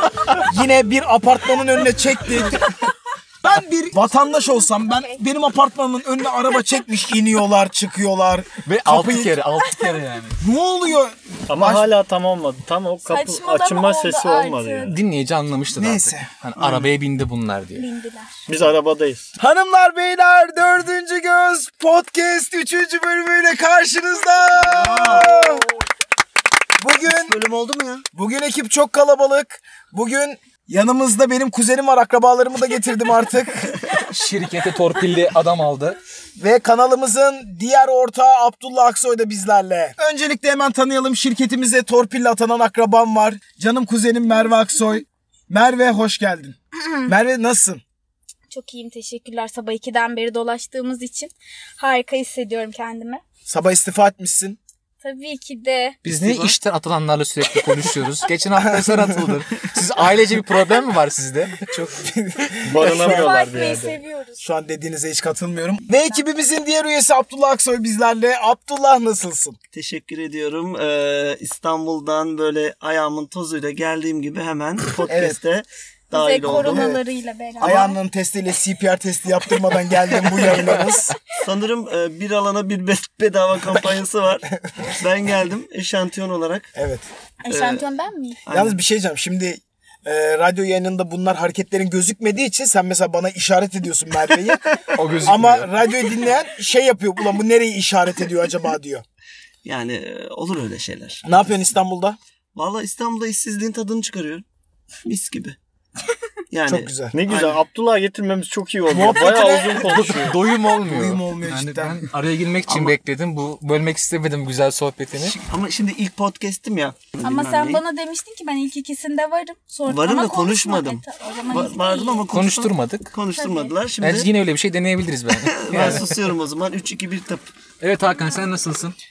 Yine bir apartmanın önüne çekti. Ben bir vatandaş olsam ben benim apartmanımın önüne araba çekmiş iniyorlar çıkıyorlar. Ve Kapıyı- 6 kere 6 kere yani. Ne oluyor? Ama Baş- hala tam olmadı. Tam o kapı Saçmalama açılma oldu sesi artık. olmadı yani. Dinleyici anlamıştır Neyse. artık. Hani arabaya bindi bunlar diye. Bindiler. Biz arabadayız. Hanımlar beyler 4. Göz Podcast 3. bölümüyle karşınızda. Bugün Bölüm oldu mu ya? Bugün ekip çok kalabalık. Bugün yanımızda benim kuzenim var. Akrabalarımı da getirdim artık. Şirkete torpilli adam aldı. Ve kanalımızın diğer ortağı Abdullah Aksoy da bizlerle. Öncelikle hemen tanıyalım. Şirketimize torpille atanan akrabam var. Canım kuzenim Merve Aksoy. Merve hoş geldin. Merve nasılsın? Çok iyiyim teşekkürler sabah 2'den beri dolaştığımız için. Harika hissediyorum kendimi. Sabah istifa etmişsin. Tabii ki de Biz niye işten atılanlarla sürekli konuşuyoruz? Geçen hafta eser atıldı. Siz ailece bir problem mi var sizde? Çok istifa Barınamıyorlar bir etmeyi yerde. seviyoruz. Şu an dediğinize hiç katılmıyorum. Ve ekibimizin diğer üyesi Abdullah Aksoy bizlerle. Abdullah nasılsın? Teşekkür ediyorum. Ee, İstanbul'dan böyle ayağımın tozuyla geldiğim gibi hemen podcast'e Ve dahil oldum. koronalarıyla beraber. Ayağının testiyle CPR testi yaptırmadan geldim bu yayınlarız. Sanırım e, bir alana bir be- bedava kampanyası var. ben geldim eşantiyon olarak. Evet. Eşantiyon E, ben miyim? Yalnız bir şey diyeceğim. Şimdi e, radyo yayınında bunlar hareketlerin gözükmediği için sen mesela bana işaret ediyorsun Merve'yi. o gözükmüyor. Ama radyoyu dinleyen şey yapıyor. Ulan bu nereyi işaret ediyor acaba diyor. Yani e, olur öyle şeyler. Ne yapıyorsun İstanbul'da? Valla İstanbul'da işsizliğin tadını çıkarıyorum. Mis gibi. Yani Çok güzel. Ne güzel. Abdullah getirmemiz çok iyi oldu. Muhabbetine- Bayağı uzun konuşuyor. Doyum olmuyor. Doyum olmuyor cidden. Ben araya girmek için bekledim. Bu bölmek istemedim güzel sohbetini. Ama şimdi ilk podcast'im ya. Ama Bilmem sen neyi. bana demiştin ki ben ilk ikisinde varım. Sonra Varım ama da konuşma. konuşmadım. E, ta- o zaman Va- iyi vardım değil. ama konuşturmadılar. Konuşturmadık. Konuşturmadılar. Şimdi Bence yine öyle bir şey deneyebiliriz bence. ben susuyorum o zaman. 3-2-1 tıp. evet Hakan sen nasılsın?